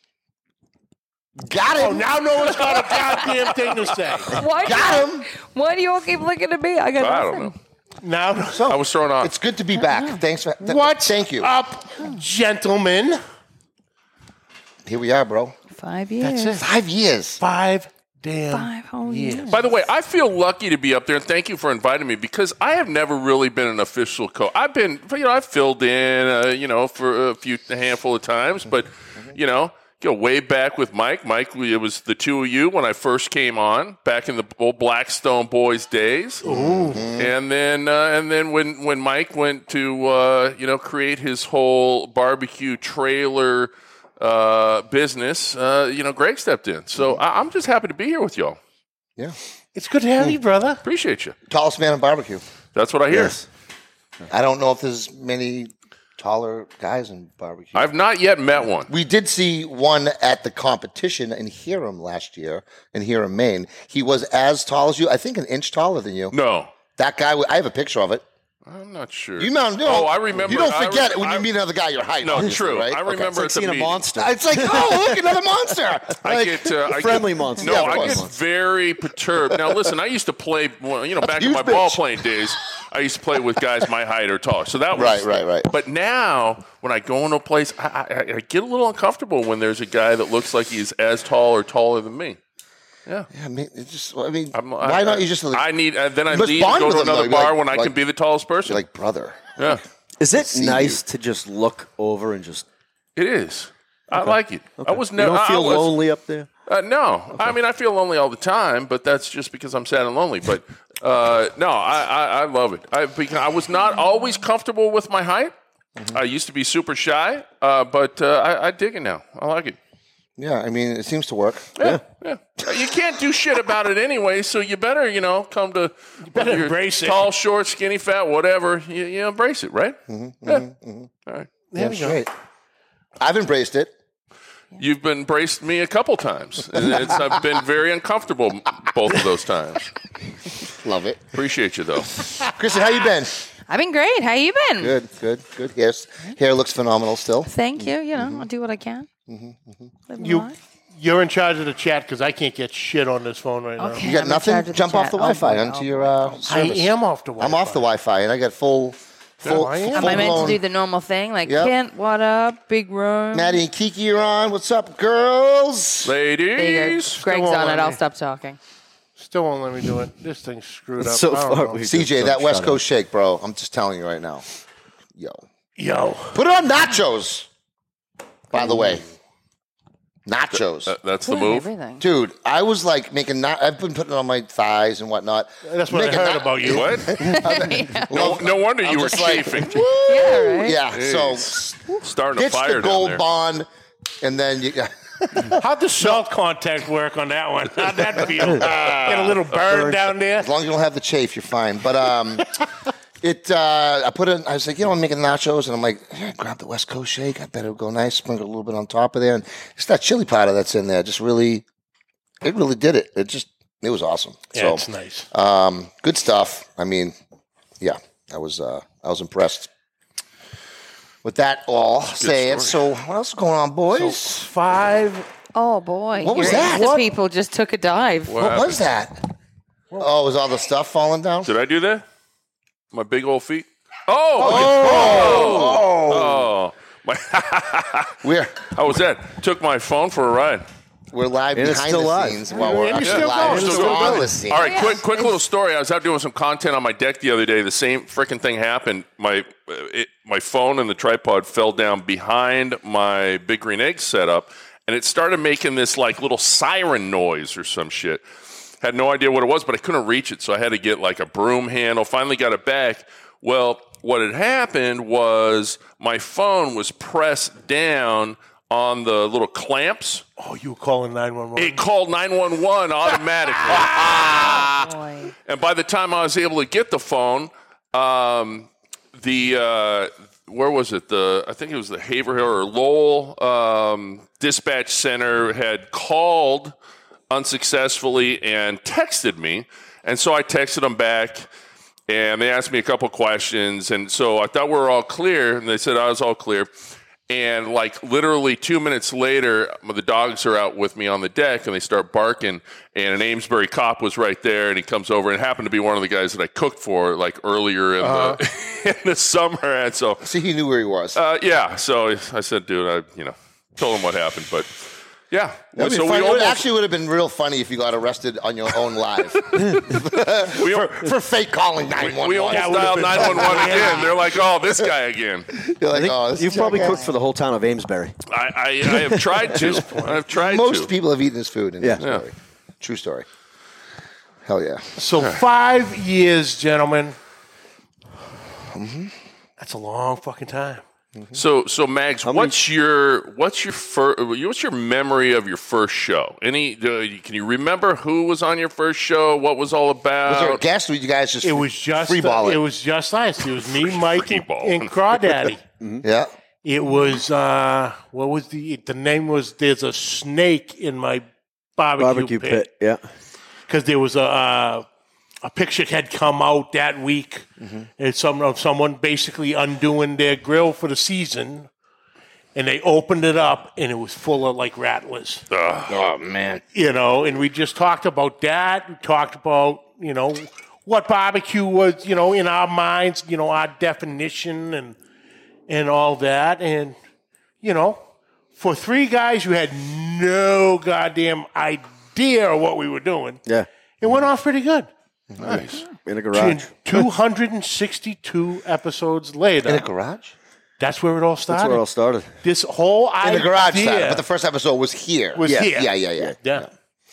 Got Oh, him. now no one's got a goddamn thing to say. Why, Got him. why do you all keep looking at me? I got I nothing. don't know. Now, I was thrown off. It's good to be back. Thanks for th- What's Thank you. up, gentlemen? Here we are, bro. Five years. Five years. Five damn. Five whole years. By the way, I feel lucky to be up there, and thank you for inviting me because I have never really been an official coach. I've been, you know, I've filled in, uh, you know, for a few a handful of times, but you know, go way back with Mike. Mike, we- it was the two of you when I first came on back in the old Blackstone boys days, and then uh, and then when when Mike went to uh, you know create his whole barbecue trailer. Uh, business, uh, you know, Greg stepped in, so I- I'm just happy to be here with y'all. Yeah. It's good to have you, brother. Appreciate you. Tallest man in barbecue. That's what I hear. I don't know if there's many taller guys in barbecue. I've not yet met one. we did see one at the competition in Hiram last year in Hiram, Maine. He was as tall as you. I think an inch taller than you. No, That guy. wa- I have a picture of it. I'm not sure. You know. you know- Oh, I remember. You don't I forget re- it when you I- meet another guy your height. No, obviously, true. Right? I Okay. remember It's at the like seeing a meeting. monster. It's like, oh, look, another monster. I Like, get uh, I friendly get, monster. No, Yeah, I friendly get monster. very perturbed. Now, listen, I used to play. Well, you know, back in huge my bitch. ball playing days, I used to play with guys my height or taller. So that was Right, right, right. But now, when I go into a place, I, I, I- I get a little uncomfortable when there's a guy that looks like he's as tall or taller than me. I mean, it's just. I mean, I'm- why I, don't you just? Like, I need. Uh, then I You must leave and bond go with to him, though. another You'd be bar like- when I like- can be the tallest You're person. like brother. yeah, Is it See nice to just look over and just? it is. I like it. I was You never. don't feel I was, lonely up there. Uh, no, I mean I feel lonely all the time, but that's just because I'm sad and lonely. But uh, no, I, I, I love it. I because I was not always comfortable with my height. I used to be super shy, uh, but uh, I, I dig it now. I like it. Yeah, I mean, it seems to work. Yeah, yeah. You can't do shit about it anyway, so you better you know come to you better embrace it. Tall, short, skinny, fat, whatever. You, you embrace it, right? Yeah. All right. yeah, straight. I've embraced it. You've been braced me a couple times. And it's, I've been very uncomfortable both of those times. Love it. Appreciate you, though. Kristen, how you been? I've been great. How you been? Good, good, good. Yes, hair looks phenomenal still. Thank you. You know, Mm-hmm. I'll do what I can. Live my You, life. you're in charge of the chat because I can't get shit on this phone right Okay. You got I'm in charge nothing? of the Jump off chat. the Oh, Wi-Fi boy. onto your uh, now. I service. am off the Wi-Fi. I'm off the Wi-Fi, and I got full, full, I am. full Am I meant to blown- do the normal thing? Like Yep. Kent, what up? Big room. Maddie and Kiki are on. What's up, girls? There you go. Ladies. Greg's won't on let it. I'll me. stop talking. Still won't let me do it. This thing's screwed up. So I don't far know. we- CJ, Don't that West shut Coast shake, bro. I'm just telling you right now. Yo, Yo, put it on nachos. By the way, nachos. That- uh, that's the Doing move. Everything. Dude, I was like making. Na- I've been putting it on my thighs and whatnot. that's what Making I heard na- about you. What? No, no wonder you were just like- chafing. Yeah, right. Yeah. So Starting a ditch fire the down gold there. bond, and then you. How'd the salt contact work on that one? How'd that feel? Get a little burn down there. As long as you don't have the chafe, you're fine. But um, it, uh, I put it. I was like, you know, I'm making nachos, and I'm like, eh, grab the West Coast shake. I bet it'll go nice. Sprinkle a little bit on top of there, and it's that chili powder that's in there. Just really, it really did it. It just, it was awesome. Yeah, it's so, nice. um, good stuff. I mean, yeah, I was, uh, I was impressed. With that all said, so what else is going on, boys? Five. Oh boy. What was Your that? Insta What? people just took a dive. What what happened? was that? Oh, was all the stuff falling down? Did I do that? My big old feet. Oh, Oh, oh. My, we're how was that? Took my phone for a ride. We're live And it's behind still the live. scenes while we're And you're still live. going. Still Still going. on the scene. All right, quick, quick little story. I was out doing some content on my deck the other day. The same freaking thing happened. My uh, it, my phone and the tripod fell down behind my big green egg setup, and it started making this like little siren noise or some shit. Had no idea what it was, but I couldn't reach it, so I had to get like a broom handle. Finally, got it back. Well, what had happened was my phone was pressed down on the little clamps. Oh, you were calling nine one one. It called nine one one automatically. Boy. And by the time I was able to get the phone, um, the uh, where was it? The I think it was the Haverhill or Lowell um, dispatch center had called unsuccessfully and texted me, and so I texted them back. And they asked me a couple questions, and so I thought we were all clear, and they said I was all clear. And like literally two minutes later, the dogs are out with me on the deck and they start barking. And an Amesbury cop was right there and he comes over and happened to be one of the guys that I cooked for like earlier in, Uh-huh. the, in the summer. And so, See, he knew where he was. uh, yeah, so I said, dude, I, you know, told him what happened. But yeah, That'd be so funny. we It would- almost, actually would have been real funny if you got arrested on your own live we, for fake calling we 911. almost would've dialed been 911 again. They're like, oh, this guy again. You're like, I think oh, this you've probably jackass. cooked for the whole town of Amesbury. I, I, I have tried to. I've tried Most to. people have eaten his food. In Yeah. yeah. Story. True story. Hell yeah. So five years, gentlemen. Mm-hmm. That's a long fucking time. So, so Mags, many- what's your what's your fir- what's your memory of your first show? Any uh, can you remember who was on your first show? What was all Was there a about? guest or you guys just It was just free ball it? It was just us. It was me, Mike, and, freeball. and Crawdaddy. yeah. it was uh, what was the the name was? There's a snake in my barbecue, Barbecue pit. Yeah. because there was a uh, a picture had come out that week, and some of someone basically undoing their grill for the season, and they opened it up, and it was full of like rattlers. Oh man. you know, and we just talked about that. We talked about, you know, what barbecue was, you know, in our minds, you know, our definition and and all that. And, you know, for three guys who had no goddamn idea what we were doing, Yeah. it went off pretty good. In a And garage. 262 episodes In a later, garage? that's where it all started. That's where it all started. this whole In idea the garage side. But the first episode was here. Was yeah. here. Yeah, yeah, yeah. yeah.